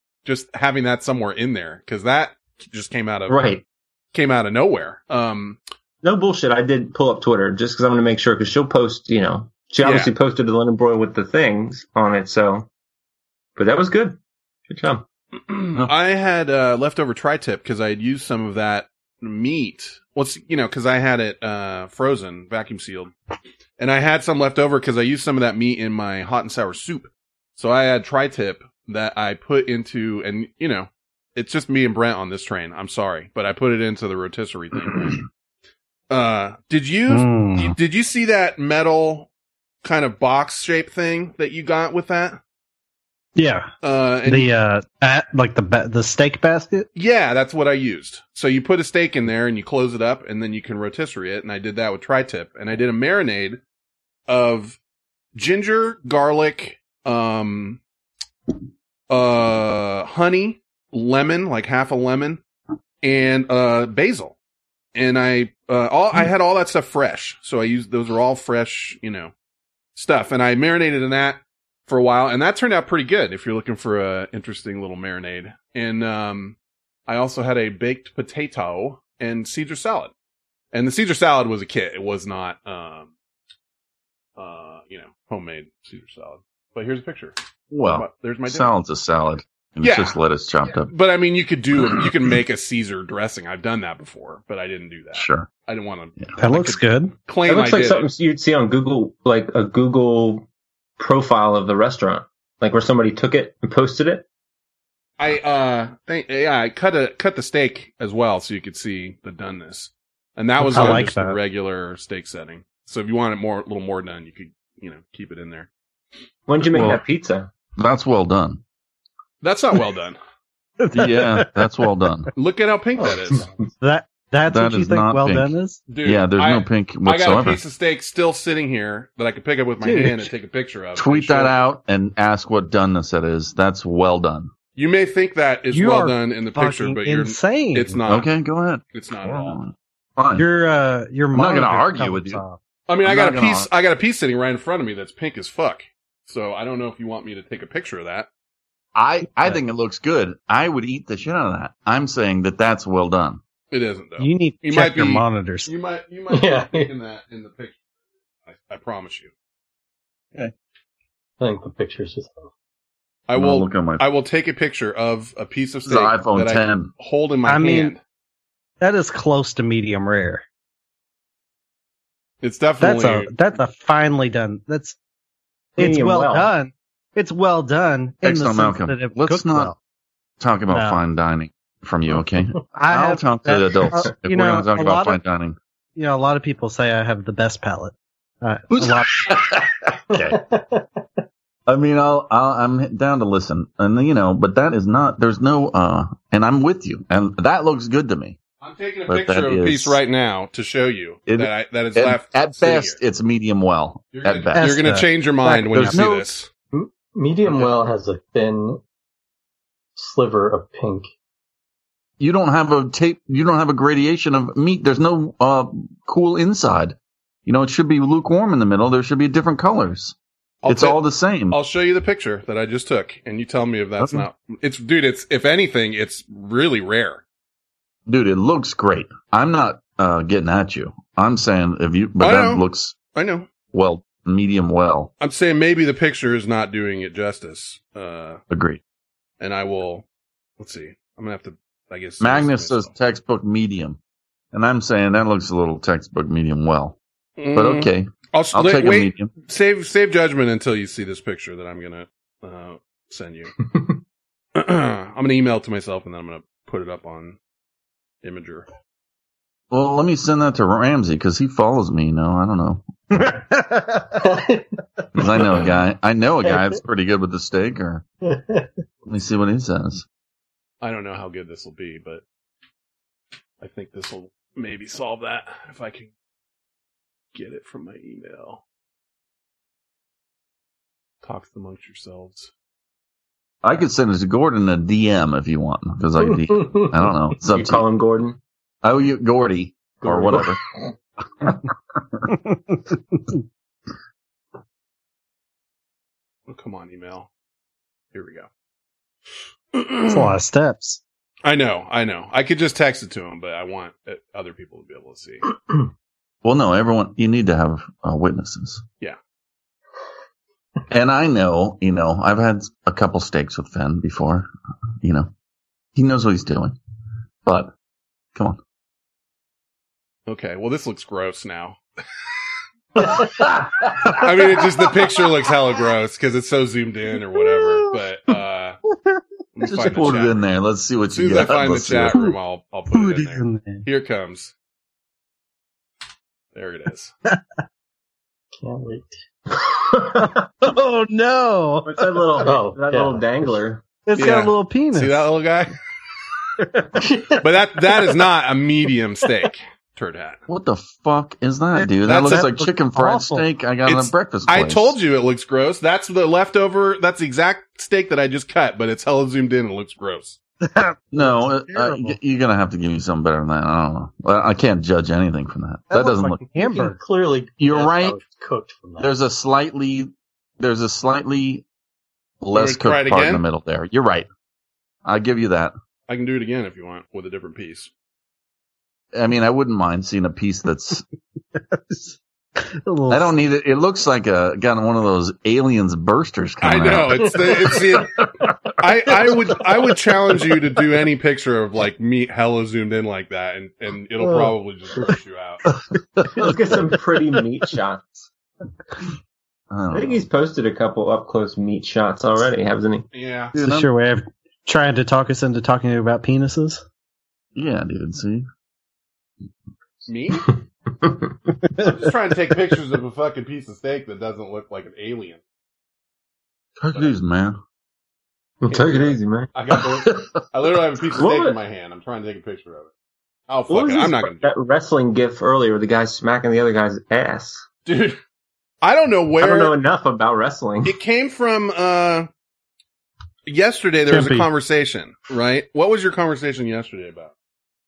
just having that somewhere in there because that just came out of Right. came out of nowhere. Um, No bullshit. I did pull up Twitter just because I'm gonna make sure because she'll post. You know, she Yeah. obviously posted the London Broil with the things on it. So, but that was good. Good job. I had uh, leftover tri-tip because I had used some of that meat. What's you know because I had it uh, frozen, vacuum sealed, and I had some left over because I used some of that meat in my hot and sour soup. So I had tri-tip that I put into, and you know, it's just me and Brent on this train. I'm sorry, but I put it into the rotisserie thing. uh, did you Mm. you- did you see that metal kind of box shape thing that you got with that? Yeah, Uh, and the uh, at, like the ba- the steak basket. Yeah, that's what I used. So you put a steak in there and you close it up and then you can rotisserie it. And I did that with tri tip and I did a marinade of ginger, garlic, um, uh, honey, lemon, like half a lemon and, uh, basil. And I, uh, all, I had all that stuff fresh. So I used, those are all fresh, you know, stuff. And I marinated in that for a while and that turned out pretty good if you're looking for a interesting little marinade. And, um, I also had a baked potato and Caesar salad. And the Caesar salad was a kit. It was not, um, uh, you know, homemade Caesar salad. But here's a picture. Well, But there's my dinner. salad's a salad, and it's Yeah. just lettuce chopped up. But I mean, you could do, you can make a Caesar dressing. I've done that before, but I didn't do that. Sure. I didn't want to That looks good. claim It looks I like did. something you'd see on Google, like a Google profile of the restaurant, like where somebody took it and posted it. I, uh, think, yeah, I cut a, cut the steak as well so you could see the doneness. And that was I on like just the that. regular steak setting. So if you want it more, a little more done, you could, you know, keep it in there. When did you make Well- that pizza? That's well done. That's not well done. Yeah, that's well done. Look at how pink Oh, that is. That that's That what you is think not well pink. done is. Dude, yeah, there's I, no pink I got a whatsoever. piece of steak still sitting here that I could pick up with my Dude. hand and take a picture of. Tweet Sure. that out and ask what doneness that is. That's well done. You may think that is You well are done in the picture, Fucking but you're insane. it's not. Okay, go ahead. It's not at all. Fine. Your uh, your I'm not gonna monitor argue comes with you. off. I mean, i I'm got not a gonna- piece. I got a piece sitting right in front of me that's pink as fuck. So I don't know if you want me to take a picture of that. I I think it looks good. I would eat the shit out of that. I'm saying that that's well done. It isn't though. You need to You check might your be- monitors. You might you might Yeah. be in that in the picture. I, I promise you. I think the picture's just I I'm gonna will look on my. I will take a picture of a piece of this is steak an iPhone that I 10. hold in my I hand. mean- That is close to medium rare. it's That's definitely a that's a finely done. That's it's Medium well, well. done. It's well done. In the Excellent, sense Malcolm. that it Let's cooked not- well. Talk about No. fine dining from you, okay? I I'll have, talk to that- the adults uh, if you we're going know, to talk a about lot fine of- dining. you know, a lot of people say I have the best palate. Uh, a Who's- lot- okay. I mean, I'll, I'll I'm down to listen, and you know, but that is not. There's no. uh And I'm with you, and that looks good to me. I'm taking a But picture that of a piece is- right now to show you It- that I, that is At- left at sitting best, here. it's medium well. You're At gonna, best, you're gonna Best. change your mind when you There's see no- this. medium well has a thin sliver of pink. you don't have a tape. You don't have a gradation of meat. There's no uh cool inside. You know, it should be lukewarm in the middle. There should be different colors. I'll it's ta- all the same. I'll show you the picture that I just took, and you tell me if that's Okay. not. It's dude. It's if anything, it's really rare. Dude, it looks great. I'm not uh getting at you. I'm saying if you, but I that know. looks I know. well, medium well. I'm saying maybe the picture is not doing it justice. Uh, Agreed. and I will. Let's see. I'm gonna have to. I guess Magnus says textbook medium, and I'm saying that looks a little textbook medium well. Mm, But okay, I'll, s- I'll wait, take a wait, medium. Save save judgment until you see this picture that I'm gonna uh, send you. I'm gonna email it to myself, and then I'm gonna put it up on Imager. Well, let me send that to Ramsey because he follows me. You know, I don't know. Because I know a guy. I know a guy that's pretty good with the steak. Or let me see what he says. I don't know how good this will be, but I think this will maybe solve that if I can get it from my email. Talks amongst yourselves. I could send it to Gordon a DM if you want, because I, could- I don't know. It's up You to you. call him Gordon. Oh, you Gordy or Gordy. whatever. Oh, come on, email. Here we That's a go. lot of steps. I know, I know. I could just text it to him, but I want uh, other people to be able to see. Well, no, everyone. You need to have uh, witnesses. Yeah. And I know, you know, I've had a couple steaks with Finn before. You know, he knows what he's doing. But come on. Okay, well, this looks gross now. I mean, it just the picture looks hella gross because it's so zoomed in or whatever. But uh, let me Just find the put it chat. in there. Let's see what As you soon as get. I find the Let's see chat what- room, I'll I'll put it Put in there. in there. Here it comes. There it is. Can't wait. Oh no! What's that little? Oh, that yeah. little dangler. It's Yeah. got a little penis. See that little guy? but that that is not a medium steak turd hat. What the fuck is that, dude? That That's looks a- like chicken fried awful. steak I got on a It's- breakfast I place. told you it looks gross. That's the leftover. That's the exact steak that I just cut, but it's hella zoomed in and looks gross. No, uh, That's uh, terrible. y- you're gonna have to give me something better than that. I don't know. Well, I can't judge anything from that. That, looks doesn't like look. a hamburger. Clearly, You're that's right. how it's Cooked from that. There's a slightly, there's a slightly less Wanna try cooked it part in again? the middle there. You're right. I give you that. I can do it again if you want with a different piece. I mean, I wouldn't mind seeing a piece that's. A little- I don't need it. It looks like a got one of those aliens bursters I coming know out. it's the it's the. I I would I would challenge you to do any picture of like meat hella zoomed in like that, and and it'll probably just gross you out. Let's get some pretty meat shots. I don't I think know. he's posted a couple up close meat shots already, hasn't he? Yeah. Is this your way of trying to talk us into talking about penises? Yeah, dude. See, Me? I'm just trying to take pictures of a fucking piece of steak that doesn't look like an alien. take it easy, man. Take it easy, man. I got the, I literally have a piece of steak in my hand. I'm trying to take a picture of it. Oh fuck it. I'm not gonna do it. that wrestling gif earlier? The guy smacking the other guy's ass. Dude. I don't know where I don't know enough about wrestling. it came from uh yesterday there was a Tempe. conversation, right? What was your conversation yesterday about?